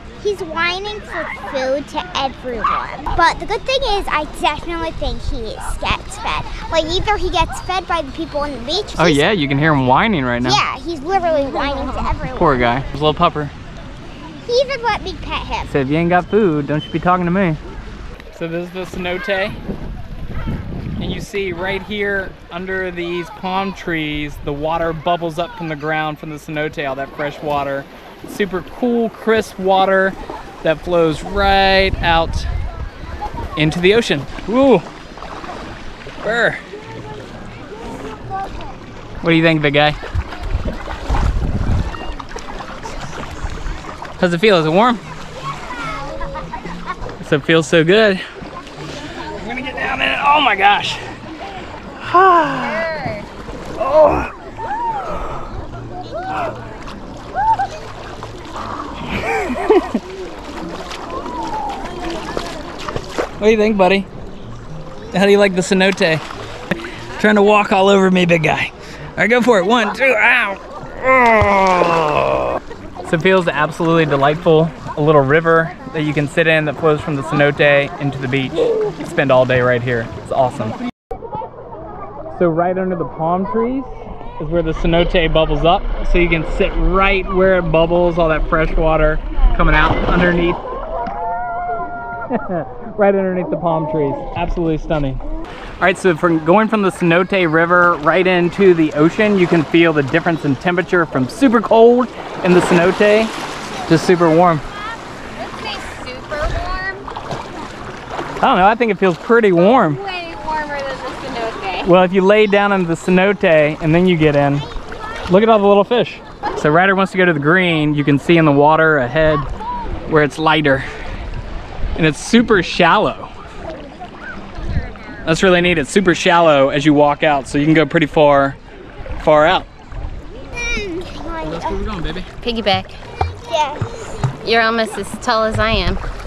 He's whining for food to everyone. But the good thing is, I definitely think he gets fed. Like, either he gets fed by the people on the beach. Oh yeah, you can hear him whining right now. Yeah, he's literally whining to everyone. Poor guy. His little pupper. He's He even let me pet him. So if you ain't got food, don't you be talking to me. So this is the cenote. You see right here under these palm trees, the water bubbles up from the ground from the cenote, all that fresh water. Super cool, crisp water that flows right out into the ocean. Ooh. Burr. What do you think, big guy? How's it feel? Is it warm? So it feels so good. I'm gonna get down in it. Oh my gosh. oh. what do you think, buddy? How do you like the cenote? Trying to walk all over me, big guy. All right, go for it. One, two, ow. Oh. So it feels absolutely delightful. A little river that you can sit in that flows from the cenote into the beach. Spend all day right here. It's awesome. So right under the palm trees is where the cenote bubbles up. So you can sit right where it bubbles, all that fresh water coming out underneath. right underneath the palm trees. Absolutely stunning. All right, so from going from the Cenote River right into the ocean, you can feel the difference in temperature from super cold in the cenote to super warm. Let's say super warm. I don't know, I think it feels pretty warm. Way warmer than the cenote. Well, if you lay down in the cenote and then you get in, look at all the little fish. So Ryder wants to go to the green. You can see in the water ahead where it's lighter. And it's super shallow. That's really neat. It's super shallow as you walk out, so you can go pretty far, far out. That's where we're going, baby. Piggyback. Yes. You're almost as tall as I am.